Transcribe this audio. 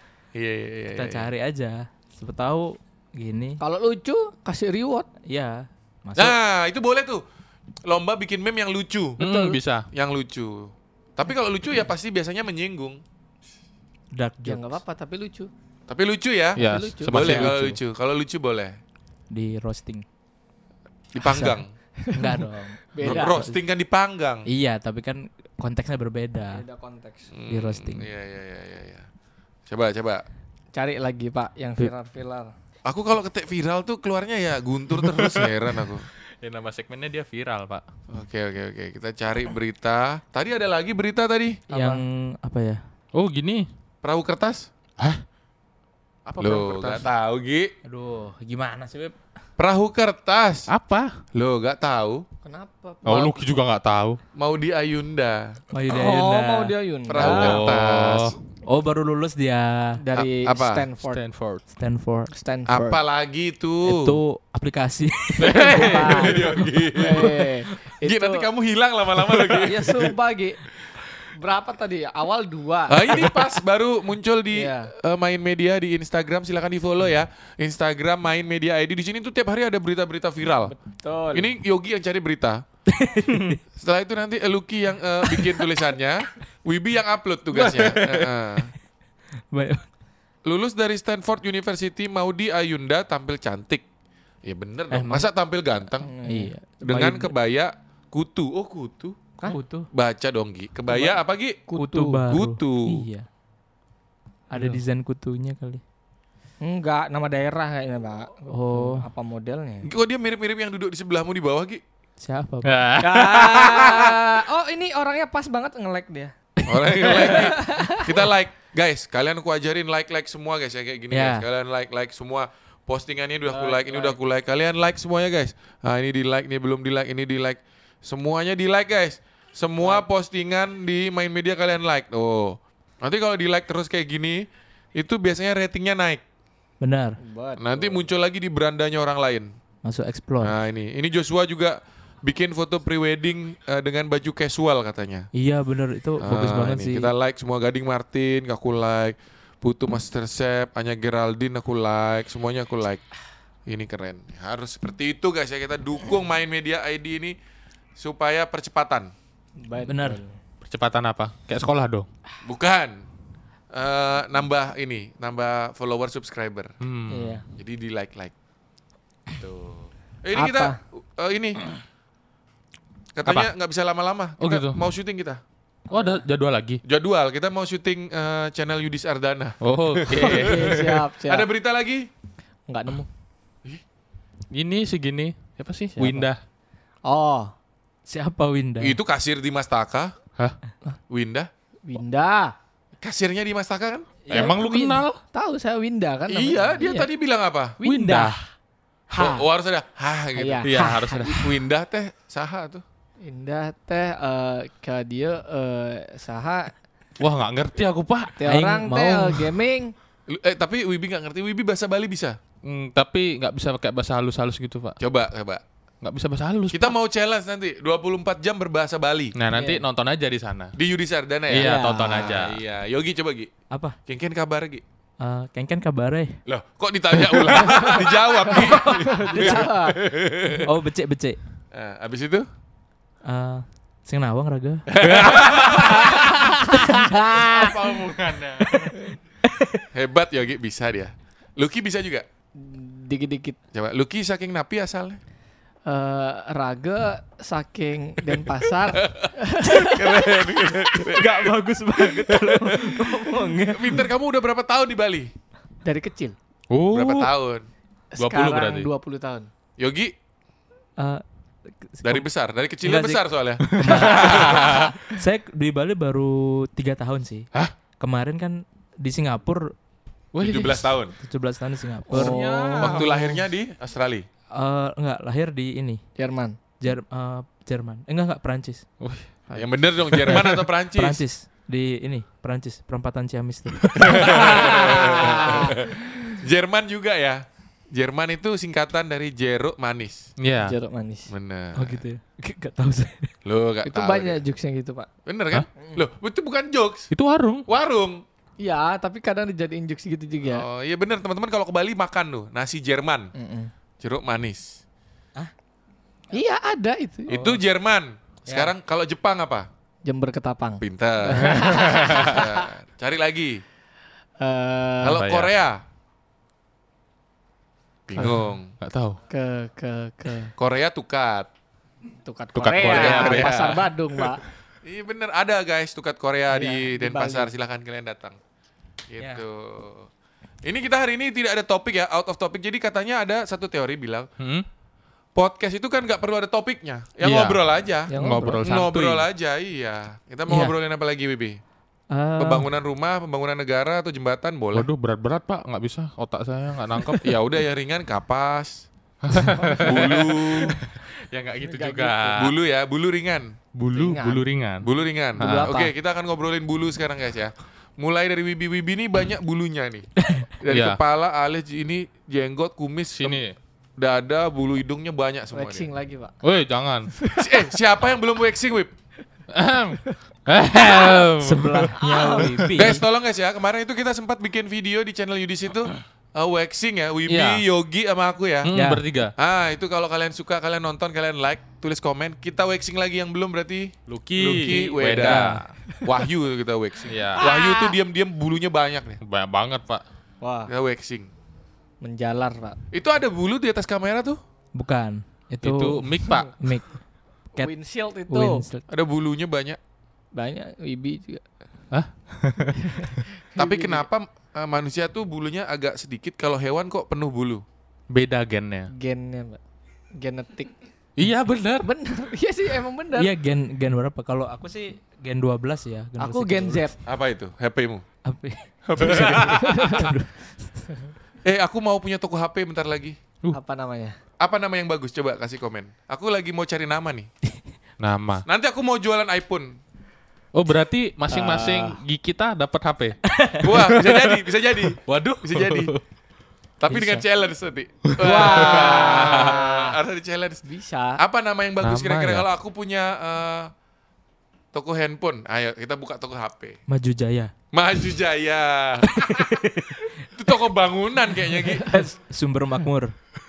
Iya, iya, iya. kita iya. cari aja. Siapa tahu gini. Kalau lucu kasih reward. Ya, masuk Nah, itu boleh tuh. Lomba bikin meme yang lucu. Mm, bisa. Yang lucu. Tapi kalau lucu ya pasti biasanya menyinggung. dark Ya joke enggak apa-apa tapi lucu. Tapi lucu ya. Ya, Boleh Lucu. semasih kalau lucu. lucu. Kalau lucu boleh. di roasting. Dipanggang. Enggak dong. Beda. Roasting kan dipanggang. Iya, tapi kan konteksnya berbeda. Beda konteks. Di roasting. Iya iya iya iya. iya. Coba coba. Cari lagi, Pak, yang viral-viral. Aku kalau ketik viral tuh keluarnya ya guntur terus heran aku. Ya, nama segmennya dia viral pak. Oke oke oke. Kita cari berita. Tadi ada lagi berita tadi. Yang apa ya? Oh gini. Perahu kertas. Hah? Apa perahu Loh, kertas? Gak tahu Gi. Aduh, gimana sih, Beb? Perahu kertas. Ah. Apa? Lo gak tahu. Kenapa? Oh Lucky juga nggak tahu. Mau di Ayunda. Oh, iya, Oh, Yunda. mau dia Yunda. Perahu Oh. kertas. Oh, baru lulus dia dari A- apa? Oh. Stanford. Stanford. Stanford. Stanford. Apalagi tuh. Itu aplikasi. Eh, Iya, Gi itu- nanti kamu hilang lama-lama lagi. ya sumpah, Gi. Berapa tadi? Awal dua. Ah, ini pas baru muncul di Iya. eh, Main Media di Instagram, silakan di follow ya. Instagram Main Media ID di sini tuh tiap hari ada berita-berita viral. Betul. Ini Yogi yang cari berita. Setelah itu nanti eh, Lucky yang eh, bikin tulisannya, Wibi yang upload tugasnya. Heeh. Baik. Lulus dari Stanford University, Maudi Ayunda tampil cantik. Ya bener dong. Emang. Masa tampil ganteng iya. dengan kebaya kutu. Oh kutu. Kutu. Baca dong Gi. Kebaya apa Gi? Kutu baru. Kutu. Iya. Ada desain kutunya kali. Enggak, nama daerah kayaknya, Pak. Oh. Apa modelnya? Kok dia mirip-mirip yang duduk di sebelahmu di bawah, Ki? Siapa? Pak? Ah. Ah, oh, ini orangnya pas banget nge-lag dia. Orang yang like. Ki. Kita like. Guys, kalian aku ajarin like-like semua guys ya kayak gini Ya. guys. Kalian like-like semua. Postingannya udah aku like, ini udah aku like. Kalian like semuanya guys. Nah, ini di like, ini belum di like, ini di like. Semuanya di like guys. Semua postingan di main media kalian like. Tuh. Nanti kalau di like terus kayak gini, itu biasanya ratingnya naik. Benar. Nanti muncul lagi di berandanya orang lain. Masuk explore. Nah ini, ini Joshua juga bikin foto prewedding eh, dengan baju casual katanya. Iya benar itu bagus Ah, banget ini. sih. Kita like semua Gading Martin, aku like. Putu Master Chef, Anya Geraldine aku like, semuanya aku like. Ini keren. Harus seperti itu guys ya kita dukung main media ID ini supaya percepatan. Benar. Percepatan apa? Kayak sekolah dong. Bukan eh, nambah ini, nambah follower subscriber. Hmm. Iya. Jadi di like like. Tuh. Eh, ini Apa? kita eh, ini katanya nggak bisa lama-lama. Oh, Kita gitu. Mau syuting kita. Oh ada jadwal lagi. Jadwal kita mau syuting eh, channel Yudis Ardana. Oh, Oke. Oke, siap, siap. Ada berita lagi? Enggak nemu. Ini segini. Siapa sih? Winda. Oh, Siapa Winda? Itu kasir di Mastaka, Hah? Winda. Winda. Kasirnya di Mastaka kan? Emang lu kenal? Ya, Tahu saya Winda kan namanya. iya, dia tadi bilang apa? Winda. Ha. Oh, oh, harus ada ha gitu. Iya. Iya harus ada. Winda teh saha tuh. Winda teh eh ke dia eh saha Wah nggak ngerti aku pak. teh Aing orang mau. teh eh, gaming. Lu- Eh, tapi Wibi nggak ngerti. Wibi bahasa Bali bisa. Hmm, tapi nggak bisa pakai bahasa halus-halus gitu pak. Coba, coba. Nggak bisa bahasa halus. Kita mau challenge nanti 24 jam berbahasa Bali Nah nanti nonton aja di sana. di Yudis Ardana ya. Iya Iya. tonton Ah, aja. Iya, Yogi coba Gi. Apa? Kengken kabar Gi. Eh, Kengken kabarnya? Loh, kok ditanya ulang? Dijawab Gi. Oh becek becek. Eh, abis itu? Eh, sing nawang raga. Apa hubungannya? Hebat Yogi bisa dia. Lucky bisa juga. Dikit-dikit Coba Lucky saking napi asalnya. eh Raga saking Denpasar. Gak bagus banget kalau ngomongnya. Winter kamu udah berapa tahun di Bali? dari kecil. Oh. Berapa tahun? 20 berarti. Sekarang 20 tahun. Yogi Eh, dari besar, dari Enggak kecilnya sih. besar soalnya. saya di Bali baru tiga tahun sih. Hah? Kemarin kan di Singapura 17 tahun. Ya. 17 tahun di Oh. Singapura. Oh. Eh Ya. Waktu lahirnya di Australia. enggak lahir di ini Jerman. Jer- eh, Jerman. Eh, enggak enggak Perancis. Yang bener dong Jerman atau Perancis? Perancis di ini Perancis perempatan Ciamis tuh. Jerman juga ya. Jerman itu singkatan dari jeruk manis. Iya. Jeruk manis. Bener. Oh gitu ya. Gak tahu saya. Lo gak Itu Nah, tahu banyak deh. jokesnya gitu, Pak. Bener kan? Loh, itu bukan jokes. Itu warung. Warung. Iya, tapi kadang dijadiin jokes gitu juga. Oh iya bener teman-teman kalau ke Bali makan tuh nasi Jerman, Mm-mm. jeruk manis. Iya, ada itu. Itu Jerman. Sekarang kalau Jepang apa? Jember ketapang. Pinter. Cari lagi. Eh Kalau Apa ya? Korea. Bingung. Nggak tahu. ke ke ke Korea tukat. Tukat Tukat Korea, Korea, Korea. Pasar Badung, Pak. Iya bener ada guys tukat Korea di Iya, di Denpasar silahkan kalian datang. Gitu. Ya. Ini kita hari ini tidak ada topik ya out of topic. Jadi katanya ada satu teori bilang Hmm? podcast itu kan nggak perlu ada topiknya, ya Iya. ngobrol aja. Ya, Ngobrol santuy. Ngobrol aja iya. Kita mau Iya. ngobrolin apa lagi Bibi? Eh, Pembangunan rumah, pembangunan negara atau jembatan boleh. Waduh berat-berat pak. Nggak bisa. Otak saya nggak nangkep. Ya udah ya ringan kapas. bulu. ya nggak gitu Nggak juga. Bulu ya, bulu ringan. Bulu Ringan. bulu ringan. Bulu ringan. Bulu apa? Oke, kita akan ngobrolin bulu sekarang guys ya. Mulai dari wibi-wibi ini banyak bulunya nih. Dari Iya. kepala, alis ini, jenggot, kumis, Sini. tem- dada, bulu hidungnya banyak semua. Waxing nih. lagi, Pak. Woi jangan. Si- Eh, siapa yang belum waxing, Wip? Ahem. Ah, Ahem. sebelahnya Wipi. Iya. Guys, tolong guys ya. Kemarin itu kita sempat bikin video di channel Yudis itu uh, waxing ya, wibi, Iya. yogi sama aku ya. Hmm, Ya. Bertiga. Ah, itu kalau kalian suka, kalian nonton, kalian like, tulis komen. Kita waxing lagi yang belum berarti Lucky, Weda. Wahyu kita waxing. Iya. Wahyu tuh diam-diam bulunya banyak nih. Banyak banget pak. Wah, Kita waxing. menjalar, Pak. Itu ada bulu di atas kamera tuh. Bukan. Itu, Itu mic pak. mic. Cat Windshield itu. Winslet. Ada bulunya banyak. Banyak Wibi juga. Tapi kenapa eh, manusia tuh bulunya agak sedikit kalau hewan kok penuh bulu? Beda gennya. Gennya, Mbak. Genetik. Iya bener. Bener. Iya sih emang bener. Iya gen gen berapa? Kalau aku sih gen 12 ya. generasi Aku Gen Z. Apa itu? HP-mu? Apa? Eh, aku mau punya toko HP bentar lagi. Apa namanya? Apa nama yang bagus? Coba kasih komen. Aku lagi mau cari nama nih. Nama. Nanti aku mau jualan iPhone. Oh berarti masing-masing gigi kita dapat HP. Wah, bisa jadi, bisa jadi. Waduh. Bisa jadi. Tapi dengan challenge nanti. Wah. Harus ada challenge. Bisa. Apa nama yang bagus Nama kira-kira ya? kalau aku punya eh, toko handphone? Ayo kita buka toko HP. Maju Jaya. Maju Jaya. Itu toko bangunan kayaknya Gi. Sumber Makmur.